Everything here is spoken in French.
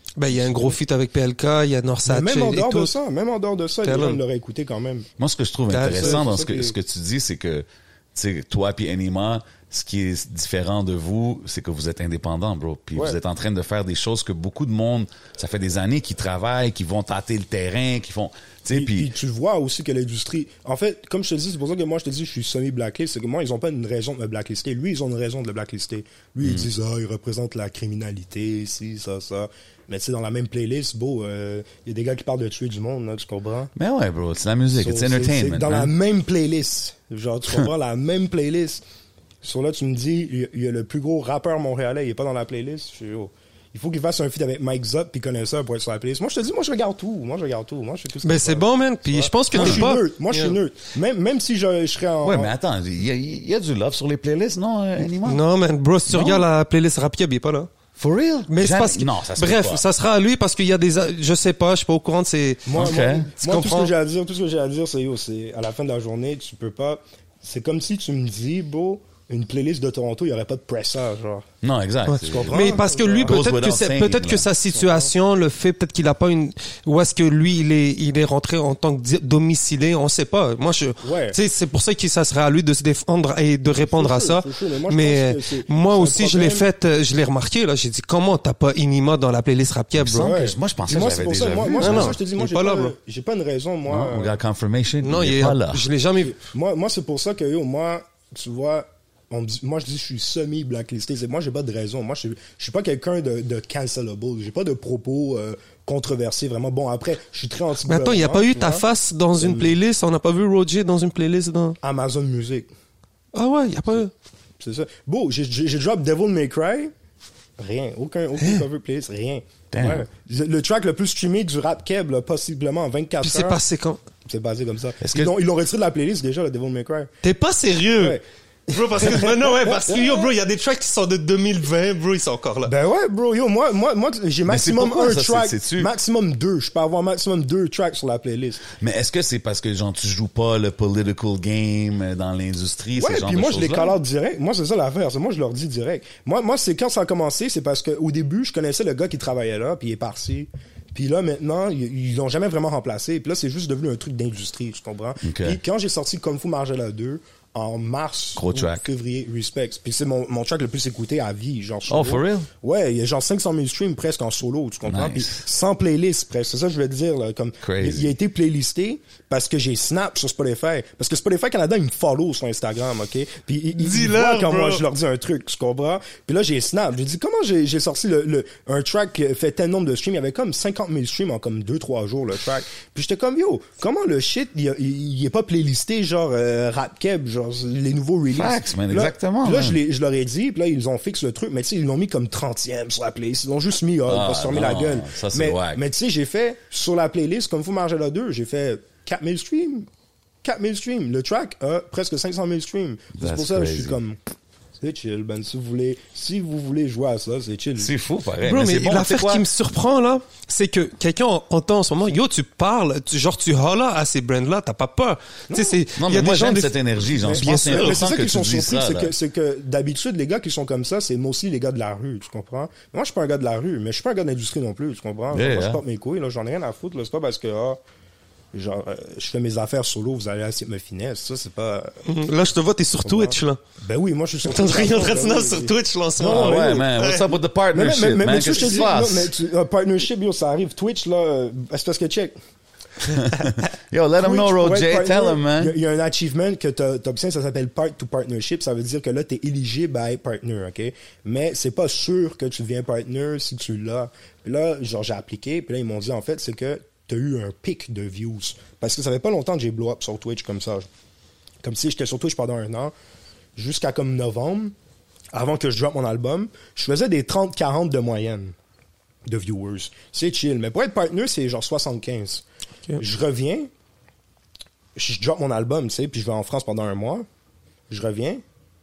Ben, il y a un gros feat avec PLK, il y a Mais Norsace même en et dehors de tout. ça, même en dehors de ça, les Tell gens them. ils l'auraient écouté quand même. Moi, ce que je trouve T'as- intéressant c'est- dans c'est ce que, ça qui- ce que tu dis, c'est que, tu sais, toi puis Anima, ce qui est différent de vous, c'est que vous êtes indépendant, bro. Puis Ouais. vous êtes en train de faire des choses que beaucoup de monde, ça fait des années qu'ils travaillent, qu'ils vont tâter le terrain, qu'ils font, tu sais, Puis, puis tu vois aussi que l'industrie. En fait, comme je te dis, c'est pour ça que moi je te dis, je suis semi-blacklist. C'est que moi, ils n'ont pas une raison de me blacklister. Lui, ils ont une raison de le blacklister. Lui, Mhm. ils disent, ah, il représente la criminalité, si, ça, ça. Mais tu sais, dans la même playlist, beau, euh, il y a des gars qui parlent de tuer du monde, là, tu comprends? mais ouais, bro, c'est la musique, So, it's c'est- entertainment. c'est Dans la hein. même playlist. Genre, tu comprends, la même playlist. Sur là, tu me dis, il y a- il y, a le plus gros rappeur montréalais, il est pas dans la playlist. Je suis, oh, Il faut qu'il fasse un feat avec Mike Zop puis connaisse ça pour être sur la playlist. Moi, je te dis, moi, je regarde tout. Moi, je regarde tout. Moi, je fais tout ce Ben, qu'il c'est faut. bon, man. Puis Ouais. je pense que Moi, je t'es suis pas. neutre. Moi, je suis Yeah. neutre. Même, même si je, je serais en. Ouais, en- mais attends, il y, a- il y a du love sur les playlists, non, euh, Anima? Non, man. Bro, si tu Non. regardes la playlist rap keb, il est pas là. For real? Mais c'est Jamais- parce que, Non, ça se peut bref, pas. ça sera à lui parce qu'il y a des, a- je sais pas, je suis pas au courant de ces, Moi, Ok. moi, Tu moi, tout ce comprends? que j'ai à dire, tout ce que j'ai à dire, c'est yo, c'est à la fin de la journée, tu peux pas. C'est comme si tu me dis, beau, une playlist de Toronto, il y aurait pas de presseur, genre. Non, exact. Ouais. C'est- comprends? mais parce que lui, Goes peut-être que without c'est, saying, peut-être là. que sa situation le fait, peut-être qu'il a pas une, ou est-ce que lui, il est, il est rentré en tant que di- domicilé, on sait pas. Moi, je, Ouais. tu sais, c'est pour ça que ça serait à lui de se défendre et de répondre à C'est ça. sûr, c'est sûr, mais moi, je Mais euh, pense que c'est- moi c'est un aussi, je l'ai problème. fait, euh, je l'ai remarqué, là. J'ai dit, comment t'as pas Inima dans la playlist rap hein? keb, bro? semble Ouais. que- moi, je pensais Puis que moi, j'avais c'est pour déjà ça, moi, vu. moi, c'est Ah pour non, ça que je te dis, il moi, est j'ai pas hein. là, pas, bro. j'ai pas une raison, moi. Non, on euh, regarde Confirmation. Non, il est- pas là. je l'ai jamais vu. Moi, moi c'est pour ça que, yo, moi, tu vois, on me dit- moi, je dis, je suis semi-blacklisté. C'est- Moi, j'ai pas de raison. Moi, je, je suis pas quelqu'un de, de cancelable. J'ai pas de propos euh, controversés, vraiment. Bon, après, je suis très anti Mais attends, il n'y a pas eu ta femme face dans une playlist, on n'a pas vu Roger dans une playlist dans... Amazon Music. Ah ouais, il n'y a pas eu. C'est ça. Bon, j'ai- j'ai j'ai drop Devil May Cry. Rien. Aucun, Hein? aucun cover playlist. Rien. Damn. Ouais. Le le track le plus streamé du rap keb, là, possiblement en 24 Puis c'est heures. passé quand? C'est basé comme ça. Est-ce que- Ils Euh, l'ont ils l'ont retiré de la playlist déjà, le Devil May Cry. T'es pas sérieux? Ouais. Bro, parce que, ben non, ouais, parce que, yo, bro, il y a des tracks qui sont de 2020, bro, ils sont encore là. Ben ouais, bro, yo, moi, moi, moi j'ai maximum c'est pourquoi, un ça, c'est- track. c'est-tu? maximum deux. Je peux avoir maximum deux tracks sur la playlist. Mais est-ce que c'est parce que genre tu joues pas le political game euh, dans l'industrie, Ouais, ce genre puis de moi, je les choses-là? colore direct. Moi, c'est ça l'affaire. C'est moi, je leur dis direct. Moi, moi c'est quand ça a commencé, c'est parce que au début, je connaissais le gars qui travaillait là, puis il est parti. Puis là, maintenant, ils ils l'ont jamais vraiment remplacé. Puis là, c'est juste devenu un truc d'industrie, tu comprends? Puis quand j'ai sorti Kung Fu Margiela 2, en mars, Gros ou track. février, Respects. Puis c'est mon, mon track le plus écouté à vie, genre Oh, solo. for real? Ouais, il y a genre 500 000 streams presque en solo, tu comprends? Nice. Puis sans playlist presque, c'est ça que je veux te dire, là, comme, Crazy. il- il a été playlisté parce que j'ai snap sur Spotify. Parce que Spotify Canada, il me follow sur Instagram, ok? Puis il, il, il Dis-leur, voit quand bro. moi je leur dis un truc, tu comprends? Puis là, j'ai snap. J'ai dit, comment j'ai j'ai sorti le, le- un track qui fait tel nombre de streams? Il y avait comme 50 000 streams en comme 2-3 jours, le track. Puis j'étais comme, yo, comment le shit, il, a- il, il est pas playlisté, genre, euh, rap keb, genre, les nouveaux releases? Facts, man, Puis là- exactement, puis Là, man. je l'ai- je leur ai dit, puis là, ils ont fixé le truc, mais tu sais, ils l'ont mis comme 30e sur la playlist. Ils l'ont juste mis, oh, Ah, pour se fermer la non, gueule. ça, c'est mais, wack. mais tu sais, j'ai fait sur la playlist, comme vous margez la 2, j'ai fait 4000 streams. 4000 streams. Le track a presque 500 000 streams. C'est That's pour ça que je suis crazy. comme. C'est chill, ben. Si vous voulez, si vous voulez jouer à ça, c'est chill. C'est fou, pareil. Bro, mais, c'est bon, tu l'affaire sais quoi? qui me surprend là, c'est que quelqu'un en- entend en ce moment, yo, tu parles, tu- genre tu holla à ces brands là, t'as pas peur. Tu sais, c'est, Non, il y mais a moi, des gens j'aime des- cette énergie. Genre, je Bien pense que c'est sûr. Mais c'est important ça que qu'ils tu sont dis surpris, ça. c'est là. que, c'est que d'habitude, les gars qui sont comme ça, c'est moi aussi les gars de la rue, tu comprends? Moi, je suis pas un gars de la rue, mais je suis pas un gars d'industrie non plus, tu comprends? Yeah, Genre, moi, hein. je porte mes couilles, là, j'en ai rien à foutre, là. C'est pas parce que, ah, genre, euh, je fais mes affaires solo, vous allez essayer de me finesse. Ça, c'est pas. Là, je te vois, t'es sur Twitch là. Ben oui, moi, je suis sur T'es en train Ben de oui. sur Twitch là en ce Ah moment. ouais, man. What's up with the Mais, mais, mais, partnership, mais, man? tu sais, Qu'est-ce je te qui se dis, non, mais passe? tu- un partnership, yo, ça arrive. Twitch, là, euh, c'est parce que check. Yo, let them Twitch, know, pour être Rojay. partner, Tell them, man. Il y, a- il y a un achievement que t'as- t'obtiens, ça s'appelle Part to Partnership. Ça veut dire que là, t'es éligible à être partner, OK? Mais c'est pas sûr que tu deviens partner si tu l'as. Puis là, genre, j'ai appliqué, puis là, ils m'ont dit, en fait, c'est que t'as eu un pic de views. Parce que ça fait pas longtemps que j'ai blow up sur Twitch comme ça. Comme si j'étais sur Twitch pendant un an, jusqu'à comme novembre, avant que je drop mon album, je faisais des 30-40 de moyenne de viewers. C'est chill. Mais pour être partner, c'est genre 75. Ok. Je reviens, je drop mon album, tu sais, puis je vais en France pendant un mois. Je reviens.